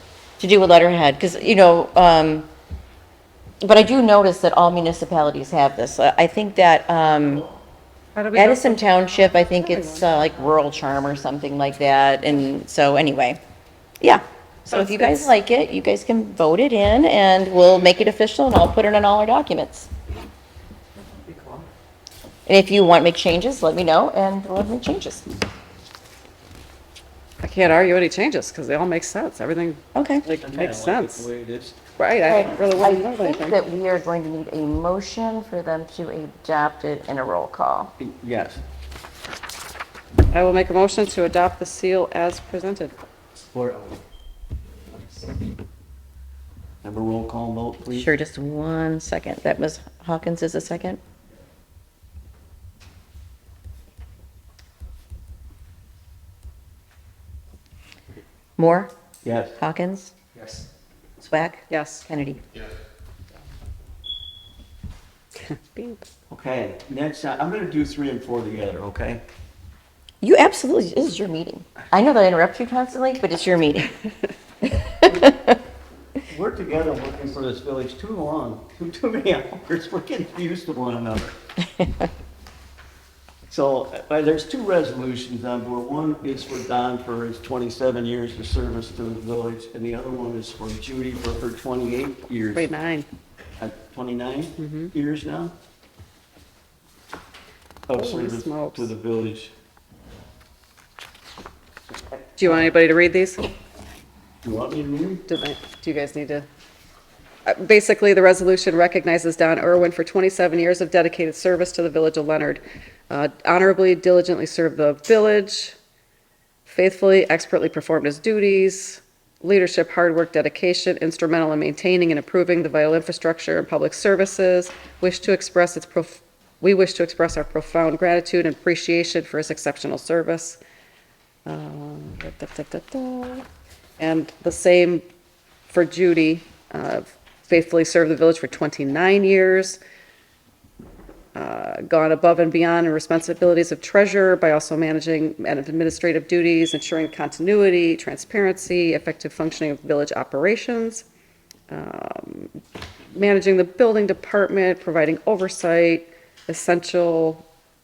to do a letterhead, because, you know, um, but I do notice that all municipalities have this. I I think that, um, how do we? know? Addison Township, I think it's uh, like Rural Charm or something like that, and so anyway, yeah. So if you guys like it, you guys can vote it in, and we'll make it official, and I'll put it in all our documents. And if you want to make changes, let me know, and we'll make changes. I can't argue any changes because they all make sense. Everything, Okay. like, Kinda like it makes sense. The way it is. Right, I really wouldn't know I think anything. that we are going to need a motion for them to adopt it in a roll call. Yes, I will make a motion to adopt the seal as presented. for. Have a roll call vote, please. Sure, just one second. That was Hawkins is a second? Moore, Yes. Hawkins, Yes. Swack, Yes. Kennedy. Beep. Okay, next, uh, I'm gonna do three and four together, okay? You absolutely, this is your meeting. I know that I interrupt you constantly, but it's your meeting. We're together working for this village too long, too too many hours, we're getting used to one another. So, uh, there's two resolutions on board, one is for Don for his 27 years of service to the village, and the other one is for Judy for her 28 years. Wait, Mm-hmm. nine. uh, 29 years now? Of Holy service smokes. to the village. Do you want anybody to read these? You want me to read? Do they- do you guys need to? Uh, Basically, the resolution recognizes Don Irwin for 27 years of dedicated service to the village of Leonard. Uh, Honorably, diligently served the village, faithfully, expertly performed his duties, leadership, hard work, dedication, instrumental in maintaining and improving the vital infrastructure and public services. Wish to express its, prof- we wish to express our profound gratitude and appreciation for his exceptional service. Um, da, da, da, da, da. And the same for Judy, uh, faithfully served the village for 29 years, uh, gone above and beyond in responsibilities of treasurer by also managing and administrative duties, ensuring continuity, transparency, effective functioning of village operations, um, managing the building department, providing oversight, essential